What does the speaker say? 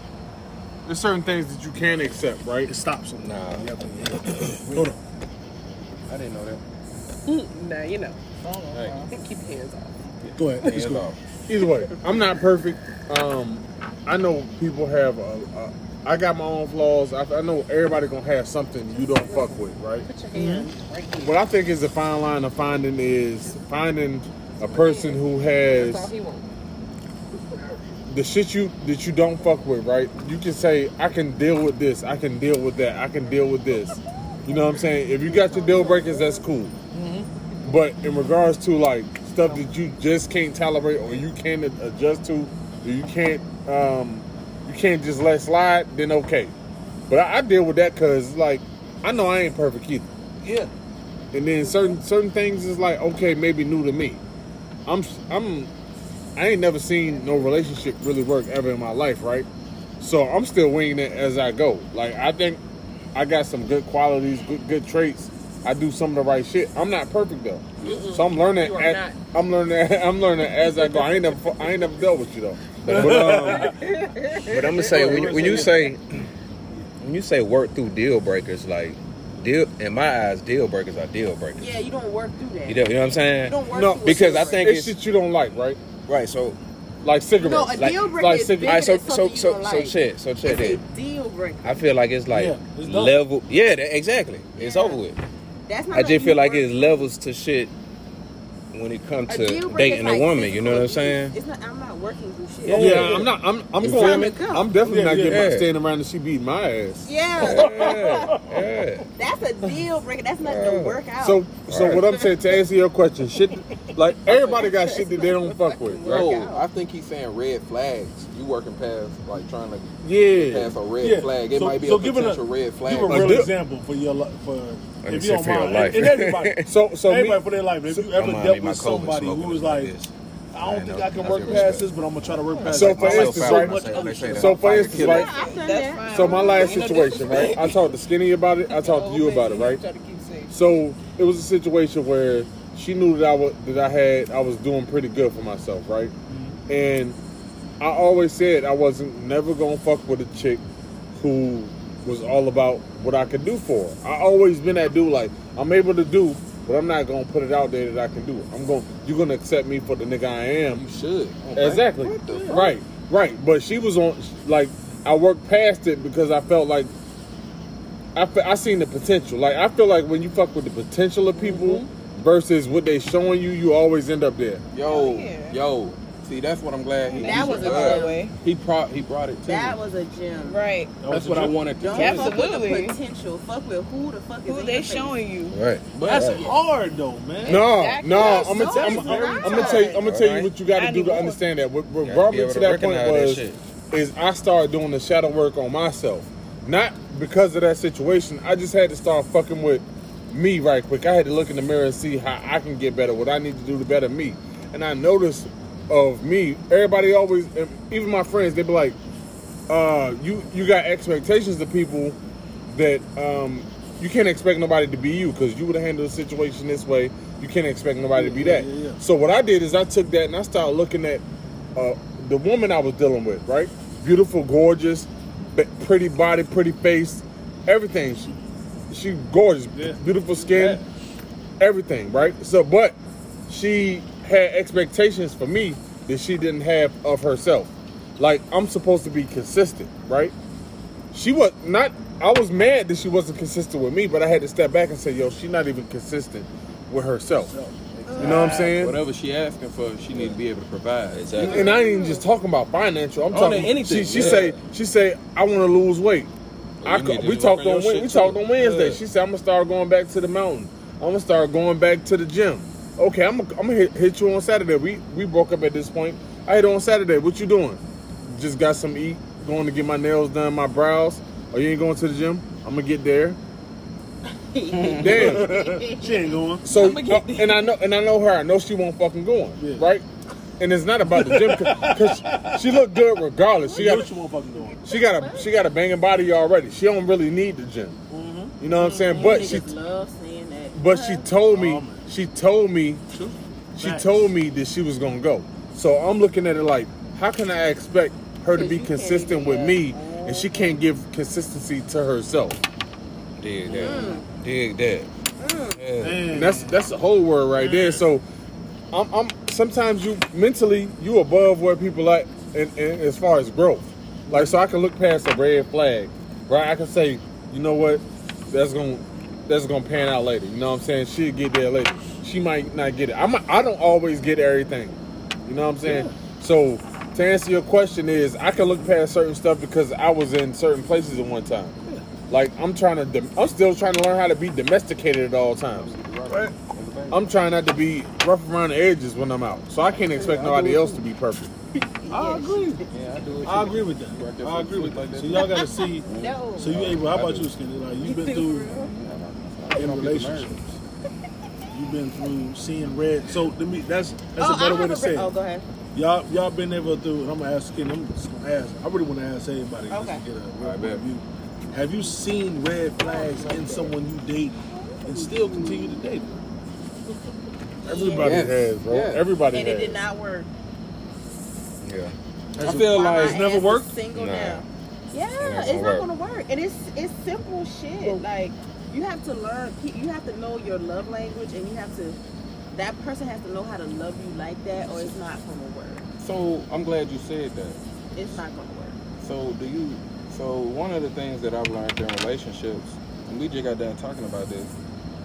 there's certain things that you can accept, right? It stops them. Nah, Hold on. I didn't know that. Nah, you know. Hey, Keep your hands off. Go ahead. Hands go. off. Either way, I'm not perfect. Um, I know people have. A, a, I got my own flaws. I, I know everybody gonna have something you don't fuck with, right? Put your hand right. What I think is the fine line of finding is finding a person who has That's all he wants. the shit you that you don't fuck with, right? You can say, I can deal with this, I can deal with that, I can deal with this. You know what I'm saying? If you got your deal breakers, that's cool. But in regards to like stuff that you just can't tolerate or you can't adjust to, or you can't um, can't just let slide, then okay. But I, I deal with that because like I know I ain't perfect either. Yeah. And then certain certain things is like okay, maybe new to me. I'm I'm I ain't never seen no relationship really work ever in my life, right? So I'm still winging it as I go. Like I think I got some good qualities, good good traits. I do some of the right shit. I'm not perfect though, so I'm learning. At, I'm learning. I'm learning as I go. I ain't never. I ain't never dealt with you though. But, um, But I'm gonna say when you, when you say when you say work through deal breakers, like deal in my eyes, deal breakers are deal breakers. Yeah, you don't work through that. You know, you know what I'm You saying? don't work No, because I think it's it's shit you don't like, right? right. So Like cigarettes. No, a like- deal breaker like is cig- bigger Alright, so than so something you so don't so like. check so check It's a deal breaker. I feel like it's like Yeah, it's level. Yeah, that, exactly. It's over with. That's not I just feel like it's levels to shit when it comes to dating is a woman. You know what I'm saying? It's not. I'm not working through shit. Yeah, Yeah. I'm not. I'm. I'm You going. feel I'm, definitely Yeah, not getting yeah. my staying around and she beat my ass. Yeah. Yeah, yeah. That's a deal breaker. That's nothing to work out. So, so Right. what I'm saying to answer your question, shit, like everybody got shit that they don't fuck with, right? No, I think he's saying red flags. You working past like trying to Yeah. pass a red Yeah. flag. It So- might be so a give it a- potential red flag. Give a A real deal- example for your life. For if you don't mind, life. and, and everybody. So, so me, everybody for their life. If you ever dealt with somebody who was like like, this. I don't I think know. I can That's work respect. past this, but I'm gonna try to work past. So it. for instance, so right- much They other say shit. that so I'm for instance, right? I've done That's that. fine. So my last situation, right? I talked to Skinny about it. I talked to you about it, right? Try to keep safe. So it was a situation where she knew that I was that I had I was doing pretty good for myself, right? Mm-hmm. And I always said I wasn't never gonna fuck with a chick who was all about what I could do for her. I always been that dude like I'm able to do, but I'm not gonna put it out there that I can do it. I'm going you're gonna accept me for the nigga I am. You should. Exactly. What the fuck? Right, right. But she was on like I worked past it because I felt like I fe- I seen the potential. Like I feel like when you fuck with the potential of people mm-hmm. versus what they showing you, you always end up there. Yo, Yeah. yo. See, that's what I'm glad he. That was a uh, gem. way. He brought he brought it to That me. was a gem. Right. That's what I wanted to Don't tell fuck with Absolutely. the potential. Fuck with who the fuck is Who they your face. showing you? Right. But That's But hard though, man. No, Exactly. no. That's I'm gonna so I'm, hard. I'm, gonna tell you I'm gonna tell you what you got to do to understand that. What, what Gotta brought me to to that point was is I started doing the shadow work on myself, not because of that situation. I just had to start fucking with me right quick. I had to look in the mirror and see how I can get better, what I need to do to better me. And I noticed of me, everybody always, even my friends, they be like, uh, "You you got expectations of people that um, you can't expect nobody to be you because you would have handled the situation this way. You can't expect nobody to be that." Yeah, yeah, yeah. So what I did is I took that and I started looking at uh, the woman I was dealing with. Right, beautiful, gorgeous, pretty body, pretty face, everything. She she gorgeous, beautiful skin, everything. Right. So, but she had expectations for me that she didn't have of herself. Like I'm supposed to be consistent, right? She was not. I was mad that she wasn't consistent with me, but I had to step back and say, "Yo, she's not even consistent with herself." You know what I'm saying? whatever she asking for, she need to be able to provide. Exactly. And I ain't even just talking about financial. I'm talking anything, She, she yeah. say she say I want to lose weight. Well, I we talked on on we too. talked on Wednesday. Yeah. She said I'm gonna start going back to the mountain. I'm gonna start going back to the gym. Okay, I'm gonna, I'm gonna hit, hit you on Saturday. We we broke up at this point. I hit on Saturday. What you doing? Just got some eat. Going to get my nails done, my brows. Oh, you ain't going to the gym? I'm gonna get there. Damn. She ain't going. So uh, and I know and I know her. I know she won't fucking going. Yeah. Right. And it's not about the gym because she looked good regardless. She She got she won't fucking going. she got a she got a banging body already. She don't really need the gym. You know what I'm saying? But she Niggas love saying that. but she told me Oh, man. She told me she Facts. told me that she was gonna go. So I'm looking at it like, how can I expect her to be consistent with have- me and she can't give consistency to herself? Dig that. Dig that. Yeah. And that's that's the whole word right there. So I'm, I'm sometimes you mentally you above where people at in, in, as far as growth. Like so I can look past a red flag, right? I can say, you know what, that's gonna that's gonna pan out later. You know what I'm saying? She'll get there later. She might not get it. I'm I don't always get everything. You know what I'm saying? So to answer your question is I can look past certain stuff because I was in certain places at one time. Like I'm trying to, dom- I'm still trying to learn how to be domesticated at all times. Right? I'm trying not to be rough around the edges when I'm out, so I can't expect nobody else to be perfect. I agree. Yeah, I do it. I agree with that. I agree with that. that. So y'all gotta see. No. So you able? How about you, Skinny? Like you've been through in relationships. You've been through seeing red. So let me. That's that's oh, a better way have to a say re- it. Oh, go ahead. Y'all y'all been able through. And I'm gonna ask Skinny. I'm just gonna ask. I really want to ask everybody. just to Okay. get a real I bet. view. Have you seen red flags in someone you date and still continue to date? Everybody Yes. has, bro. Yes. Everybody And has. it did not work. Yeah. I feel like It's never worked? Single Nah. now. Yeah, not it's not work. gonna work, and it's it's simple shit. Like you have to learn. You have to know your love language, and you have to. That person has to know how to love you like that, or it's not gonna work. so. I'm glad you said that. It's not gonna work. So do you? So one of the things that I've learned in relationships, and we just got done talking about this.